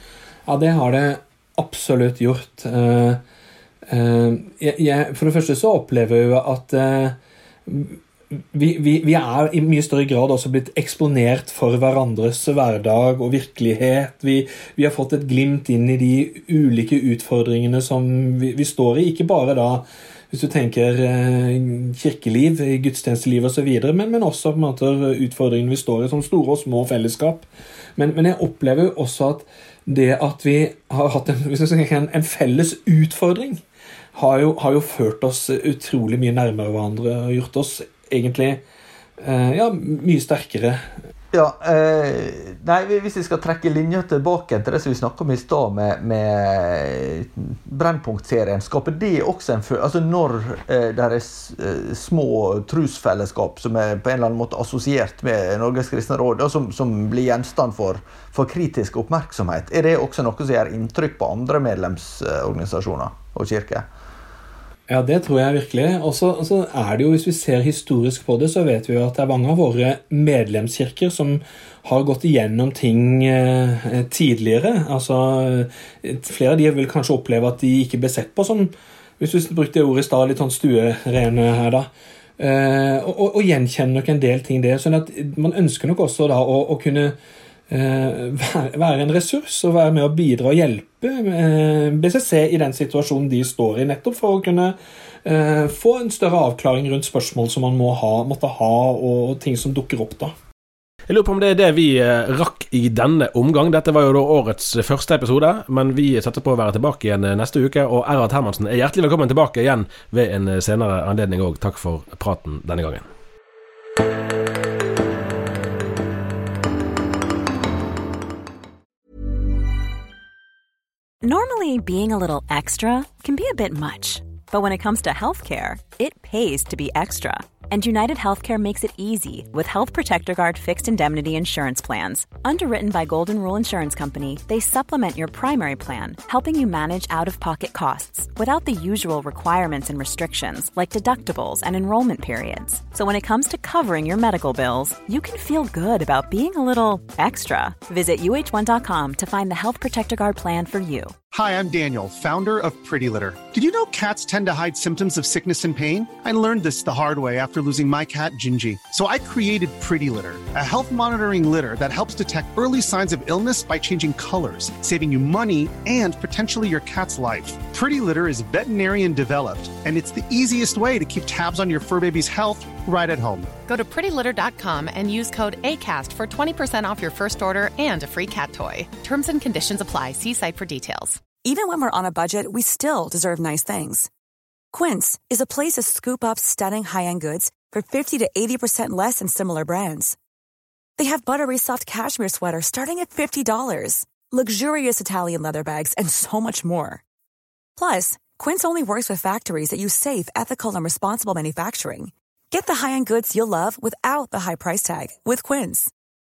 Ja, det har det absolutt gjort. Jeg, jeg, for det første så opplever jeg at vi, vi, vi, er i mye større grad også blitt eksponert for hverandres hverdag og virkelighet. Vi, vi har fått et glimt inn i de ulike utfordringene som vi, står i. Ikke bare da hvis du tenker eh, kirkeliv, gudstjenesteliv osv., men, men også på en måte utfordringene vi står i som store og små fellesskap. Men, men jeg opplever også at det at vi har hatt en, en, en felles utfordring, har jo, har jo, ført oss utrolig mye nærmere hverandre og gjort oss egentlig eh, ja, mye sterkere. Ja, eh, nei, Hvis vi skal trekke linja tilbake til det som vi snakka om i stad, med, med Brennpunkt-serien, skaper det også en følelse altså Når eh, det er eh, små trosfellesskap som er på en eller annen måte assosiert med Norges kristne råd, og som, som blir gjenstand for, for, kritisk oppmerksomhet, er det også noe som gjør inntrykk på andre medlemsorganisasjoner og kirker? Ja, det tror jeg virkelig. Og så er det jo, Hvis vi ser historisk på det, så vet vi jo at det er mange av våre medlemskirker som har gått igjennom ting eh, tidligere. Altså, Flere av de vil kanskje oppleve at de ikke ble sett på som hvis vi brukte ordet i stad, litt sånn stuerene her, da. Eh, og, og, gjenkjenner nok en del ting det. sånn at Man ønsker nok også da å, å kunne være en ressurs og være med å bidra og hjelpe eh, BCC i den situasjonen de står i, nettopp for å kunne eh, få en større avklaring rundt spørsmål som man må ha, måtte ha, og ting som dukker opp da. Jeg lurer på om det er det vi rakk i denne omgang. Dette var jo da årets første episode, men vi setter på å være tilbake igjen neste uke. Og Erhard Hermansen er hjertelig velkommen tilbake igjen ved en senere anledning òg. Takk for praten denne gangen. Normally, being a little extra can be a bit much, but when it comes to healthcare, it pays to be extra. And United Healthcare makes it easy with Health Protector Guard fixed indemnity insurance plans. Underwritten by Golden Rule Insurance Company, they supplement your primary plan, helping you manage out of pocket costs without the usual requirements and restrictions like deductibles and enrollment periods. So when it comes to covering your medical bills, you can feel good about being a little extra. Visit uh1.com to find the Health Protector Guard plan for you. Hi, I'm Daniel, founder of Pretty Litter. Did you know cats tend to hide symptoms of sickness and pain? I learned this the hard way after losing my cat, Gingy. So I created Pretty Litter, a health monitoring litter that helps detect early signs of illness by changing colors, saving you money and potentially your cat's life. Pretty Litter is veterinarian developed, and it's the easiest way to keep tabs on your fur baby's health right at home. Go to prettylitter.com and use code ACAST for 20% off your first order and a free cat toy. Terms and conditions apply. See site for details. Even when we're on a budget, we still deserve nice things. Quince is a place to scoop up stunning high end goods for 50 to 80% less than similar brands. They have buttery soft cashmere sweaters starting at $50, luxurious Italian leather bags, and so much more. Plus, Quince only works with factories that use safe, ethical, and responsible manufacturing. Get the high-end goods you'll love without the high price tag with Quince.